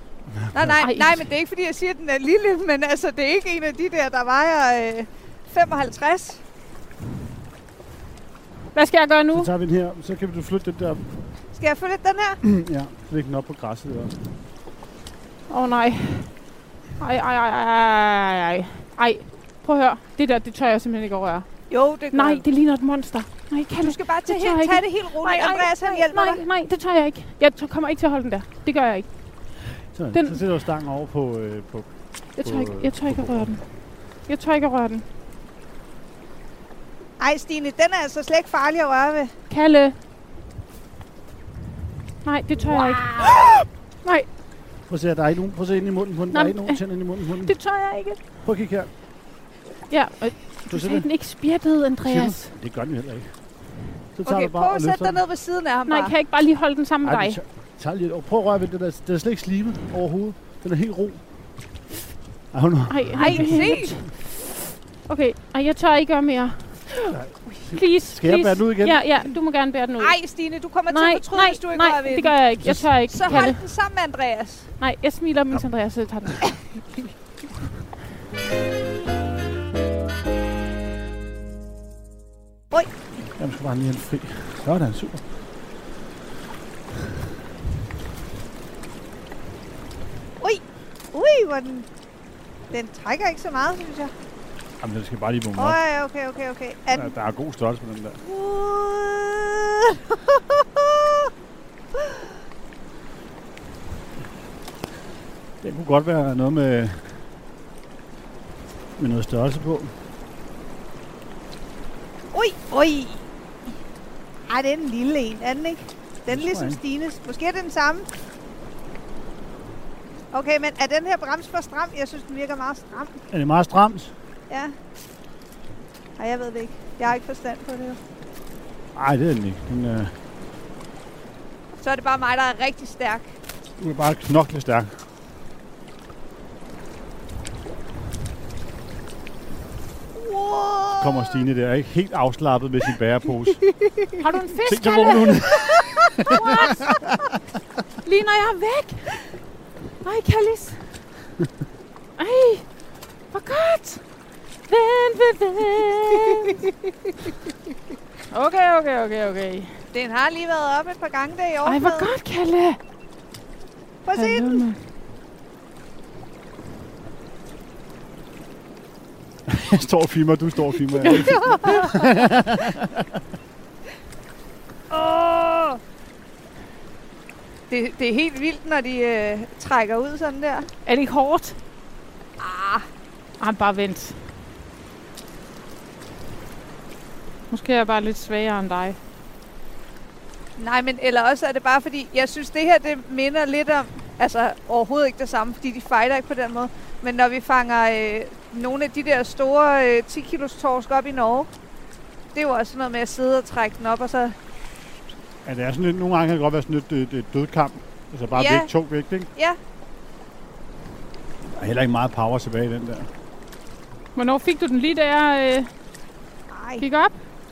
nej, nej, Ej. nej, men det er ikke fordi, jeg siger, at den er lille, men altså, det er ikke en af de der, der vejer øh, 55. Hvad skal jeg gøre nu? Så tager vi den her, så kan du flytte den der. Skal jeg følge den her? ja, lægge den op på græsset også. Åh, oh, nej. Ej, ej, ej, ej, ej, ej. Ej, prøv at høre. Det der, det tør jeg simpelthen ikke overrøre. Jo, det går. Nej, det ligner et monster. Nej, Kalle, Du skal bare tage, Det tør jeg helt, ikke. tage det helt roligt. Nej, nej, Andreas, han hjælper nej, dig. nej, det tør jeg ikke. Jeg tør- kommer ikke til at holde den der. Det gør jeg ikke. Sådan. Den- Den. Så sætter du stangen over på, øh, på Jeg tør På, ikke, øh, jeg tør på ikke at bordet. røre den. Jeg tør ikke at røre den. Ej, Stine, den er altså slet ikke farlig at røre ved. Kalle. Nej, det tør jeg ikke. Nej, Prøv at se, her, der er ikke nogen. Prøv at se ind i munden på den. Der Nej, er men- ikke nogen tænder ind i munden på den. det tør jeg ikke. Prøv at kigge her. Ja, øh, Du du ser sagde det? den ikke spjættede, Andreas. Siger du? Det gør den heller ikke. Så tager Okay, du bare prøv og at løfter sætte dig den. ned ved siden af ham Nej, bare. kan jeg ikke bare lige holde den sammen med Ej, dig? det tør- tager lige over. Prøv at røre ved det der. Den er slet ikke slimet overhovedet. Den er helt ro. Ej, hun Ej, Ej, se! Okay, ej, jeg tør ikke gøre mere. Please, Skal jeg please. bære den ud igen? Ja, ja, du må gerne bære den ud. Nej, Stine, du kommer til nej, at fortryde, nej, hvis du ikke nej, rører ved det den. gør jeg ikke. Jeg tør ikke, Så Kalle. hold den sammen, Andreas. Nej, jeg smiler, mens Andreas selv tager den. Jamen, skal bare lige have den fri. Sådan, super. Ui, hvor den... Den trækker ikke så meget, synes jeg. Jamen, den skal bare lige bunge Åh, op. ja, okay, okay, okay. Er Der, den... der er god størrelse på den der. Den kunne godt være noget med, med noget størrelse på. Ui, ui. Ej, det er en lille en, er den ikke? Den er tror ligesom jeg. Stines. Måske er det den samme. Okay, men er den her brems for stram? Jeg synes, den virker meget stram. Er det meget stramt? Ja. Ej, jeg ved det ikke. Jeg har ikke forstand på det. jo. Nej, det er den ikke. Den, øh, Så er det bare mig, der er rigtig stærk. du er bare knokle stærk. Wow. Kommer Stine der, ikke helt afslappet med sin bærepose. Har du en fisk, Tænk, så Kalle? vågner hun. Lige når jeg er væk. Ej, Kallis. Ej, hvor godt. Vent, vent, vent. Okay, okay, okay, okay. Den har lige været op et par gange der i år. Ej, hvor godt, Kalle. Prøv at se den. Hallo, mand. Jeg står og filmer, du står og filmer. Jeg er ikke- Åh! Det, det er helt vildt, når de øh, trækker ud sådan der. Er det ikke hårdt? Ah. Ej, bare vent. Måske er jeg bare lidt svagere end dig. Nej, men eller også er det bare fordi, jeg synes det her, det minder lidt om, altså overhovedet ikke det samme, fordi de fighter ikke på den måde, men når vi fanger øh, nogle af de der store øh, 10 kilos torsk op i Norge, det er jo også sådan noget med at sidde og trække den op, og så, Ja, det er sådan lidt, nogle gange kan det godt være sådan lidt øh, øh, dødkamp. Altså bare Ja. vægt, tung vægt, ikke? ja, Der er heller ikke meget power tilbage i den der. Hvornår fik du den lige, da jeg øh, nej, gik op?